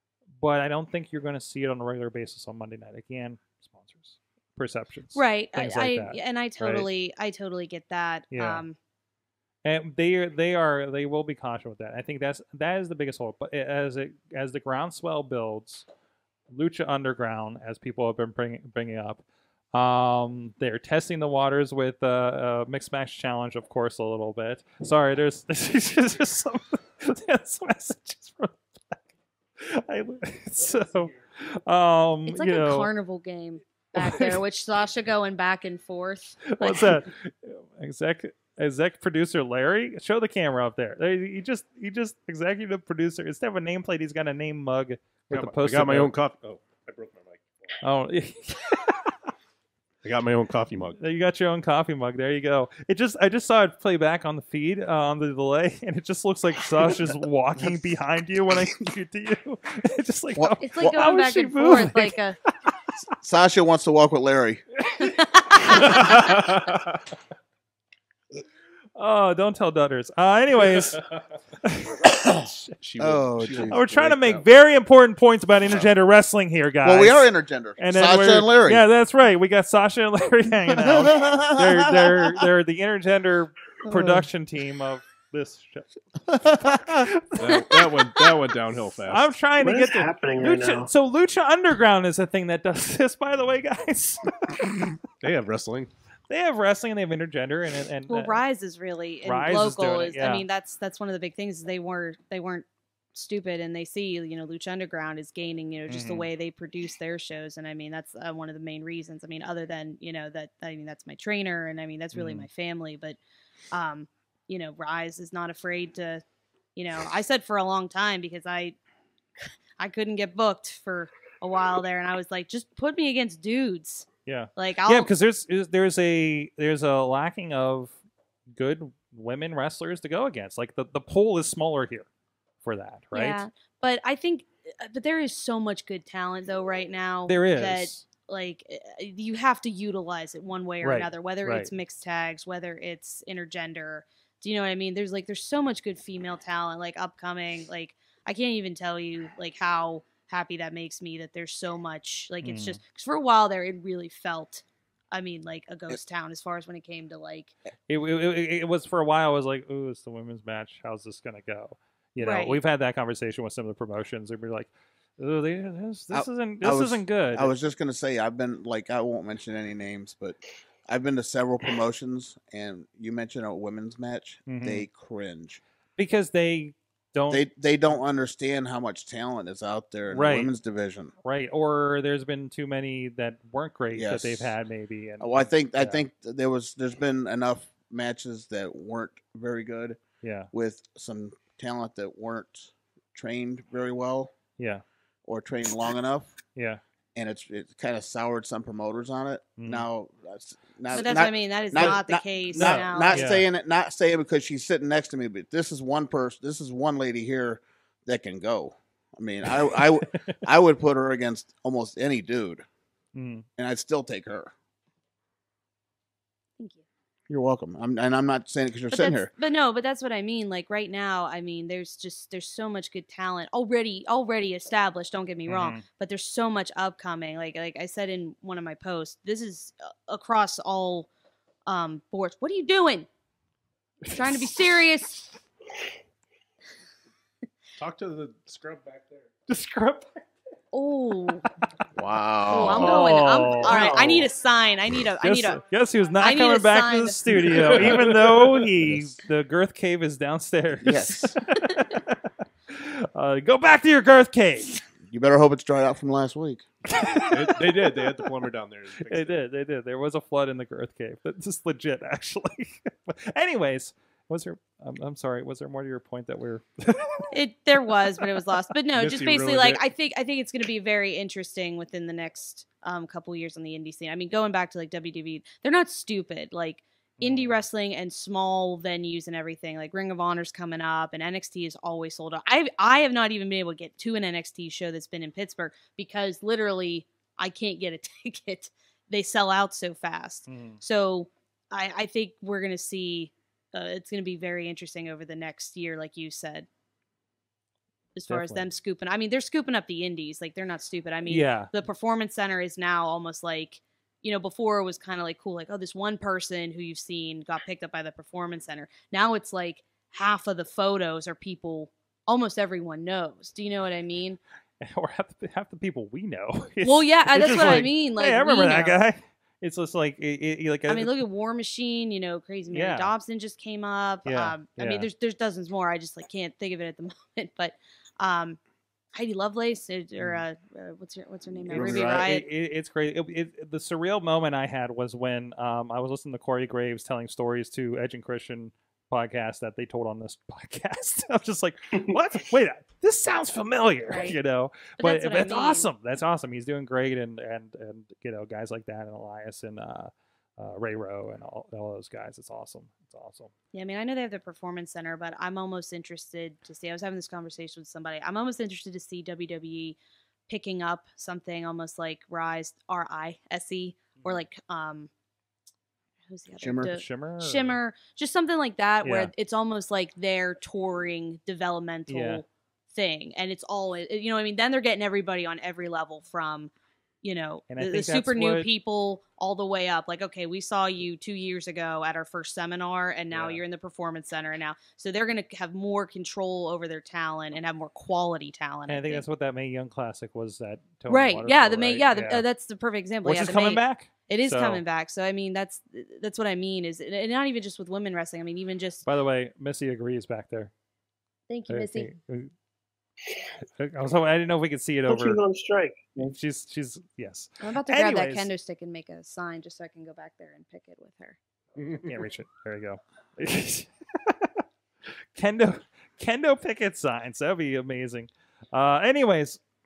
but I don't think you're going to see it on a regular basis on Monday night. Again, sponsors, perceptions. right. I, like I and I totally, I totally get that. Yeah. Um, and they are they are they will be cautious with that. I think that's that is the biggest hold. But it- as it as the groundswell builds, Lucha Underground, as people have been bringing bringing up, um, they're testing the waters with uh, uh, mixed match challenge, of course, a little bit. Sorry, there's there's just some there's messages from the back. I, so um, it's like you a know, carnival game back there, which Sasha going back and forth. What's that? Exec exec producer Larry, show the camera up there. He just he just executive producer. Instead of a nameplate, he's got a name mug with the my- I post. got my own coffee. Oh, I broke my mic. Oh, I got my own coffee mug. you got your own coffee mug. There you go. It just I just saw it play back on the feed uh, on the delay, and it just looks like Sasha's walking behind you when I shoot to you. It's just like What- how- It's like how going is back and forth, moving? like a. Sasha wants to walk with Larry. oh, don't tell Dutters. Uh, anyways. she will- Oh, she will. We're trying to make out. very important points about intergender wrestling here, guys. Well, we are intergender. And Sasha and Larry. Yeah, that's right. We got Sasha and Larry hanging out. they're they're they're the intergender production team of this show. that, that went that went downhill fast. I'm trying What to is get to happening right now? So Lucha Underground is a thing that does this, by the way, guys. they have wrestling. they have wrestling and they have intergender and and Well, uh, Rise is really and Rise is local doing it, is. yeah. I mean, that's that's one of the big things. They were they weren't stupid and they see you know Lucha Underground is gaining you know just the Mhm. way they produce their shows and I mean that's uh, one of the main reasons. I mean, other than you know that I mean that's my trainer and I mean that's really Mhm. my family, but um you know Rise is not afraid to you know I said for a long time because I I couldn't get booked for a while there and I was like just put me against dudes yeah. like I'll Yeah, because there's there's a there's a lacking of good women wrestlers to go against. Like the the pool is smaller here for that, right? Yeah, but I think, uh, but there is so much good talent though right now. There is. that like uh, you have to utilize it one way or Right, another, whether it's mixed tags, whether it's intergender. Do you know what I mean? There's like there's so much good female talent like upcoming. Like I can't even tell you like how happy that makes me that there's so much like it's Mm. just because for a while there it really felt. I mean, like a ghost town as far as when it came to like it, it, it, it was for a while. I was like, "Ooh, it's the women's match. How's this gonna go?" You know, Right. we've had that conversation with some of the promotions. and we're like, "Ooh, they, this, this I- isn't this was- isn't good." I was just gonna say I've been like I won't mention any names, but I've been to several promotions, and you mentioned a women's match, Mhm. they cringe. because they don't They they don't understand how much talent is out there in Right. the women's division. right, or there's been too many that weren't great that they've had maybe. And Well, I think I think there was there's been enough matches that weren't very good yeah, with some talent that weren't trained very well yeah, or trained long enough, yeah. And it's it kind of soured some promoters on it. Mhm. Now that's not but that's not, what I mean. That is not- not, the not- case not, now. not Yeah. saying it not saying because she's sitting next to me, but this is one person. This is one lady here that can go. I mean, I I would put her against almost any dude, Mm. and I'd still take her. Thank you. You're welcome. I'm, and I'm not saying it because you're but sitting here. But no, but that's what I mean. Like right now, I mean, there's just there's so much good talent already already established. Don't get me wrong, Mhm. but there's so much upcoming. Like like I said in one of my posts, this is uh, across all um boards. What are you doing? Trying to be serious. Talk to the scrub back there. The scrub. Oh, Wow. oh, I'm going. I'm, Oh. all right, I need a sign. I need a. I Guess, need a. guess who's not I coming a back to the studio, even though he the girth cave is downstairs. Yes. uh, go back to your girth cave. You better hope it's dried out from last week. they, they did. They had the plumber down there. They it. did. They did. There was a flood in the girth cave. That's just legit, actually. But anyways, was there? I'm, I'm sorry. Was there more to your point that we're? It there was, but it was lost. But no, just basically like it. I think I think it's going to be very interesting within the next um couple years on the indie scene. I mean, going back to like WWE, they're not stupid. Like indie Mm. wrestling and small venues and everything. Like Ring of Honor's coming up, and NXT is always sold out. I I have not even been able to get to an NXT show that's been in Pittsburgh because literally I can't get a ticket. They sell out so fast. Mm. So I, I think we're going to see, uh, it's going to be very interesting over the next year, like you said, as far as them scooping. I mean, they're scooping up the indies. Like they're not stupid. I mean, yeah. the performance center is now almost like you know, before it was kind of like cool, like, oh, this one person who you've seen got picked up by the performance center. Now it's like half of the photos are people almost everyone knows. Do you know what I mean? or half the, half the people we know. well, yeah, that's what I mean. Like, hey, I remember that guy. It's just like it, it, like I mean, look at War Machine. You know, Crazy Mary Yeah. Dobson just came up. Yeah, Um, I yeah. mean, there's there's dozens more. I just like can't think of it at the moment. But um, Heidi Lovelace uh, or uh, uh, what's her what's her name? now? Ruby it- Riot. it- it's it, the surreal moment I had was when um, I was listening to Corey Graves telling stories to Edge and Christian podcast that they told on this podcast. I'm just like, what? Wait, this sounds familiar, Right. you know? But But, that's I that's mean. awesome. That's awesome. He's doing great, and and and you know, guys like that, and Elias and uh, uh, Ray Rowe, and all, all those guys. It's awesome. It's awesome. Yeah, I mean, I know they have the performance center, but I'm almost interested to see. I was having this conversation with somebody. I'm almost interested to see WWE picking up something almost like Rise, R I S E, or like um, who's the other Shimmer? The- Shimmer, Shimmer, just something like that, Yeah. where it's almost like their touring developmental Yeah. thing, and it's all eh, you know. what I mean, then they're getting everybody on every level from. You know, the, the super new what- people all the way up. Like, okay, we saw you two years ago at our first seminar, and now Yeah. you're in the performance center, and now so they're going to have more control over their talent and have more quality talent. And I think that's what that Mae Young Classic was. That Tony right. Yeah, Waterfall, the May. right? Yeah, the, Uh, that's the perfect example. which yeah, is coming May- back. It is So- coming back. So I mean, that's that's what I mean. Is and not even just with women wrestling. I mean, even just By the way, Missy agrees back there. thank you, Uh, Missy. I was hoping, I didn't know if we could see it But she's over. on strike. She's she's yes. I'm about to grab that Anyways. kendo stick and make a sign just so I can go back there and pick it with her. Can't reach it. There you go. Kendo Kendo picket signs. That'd be amazing. Uh, anyways,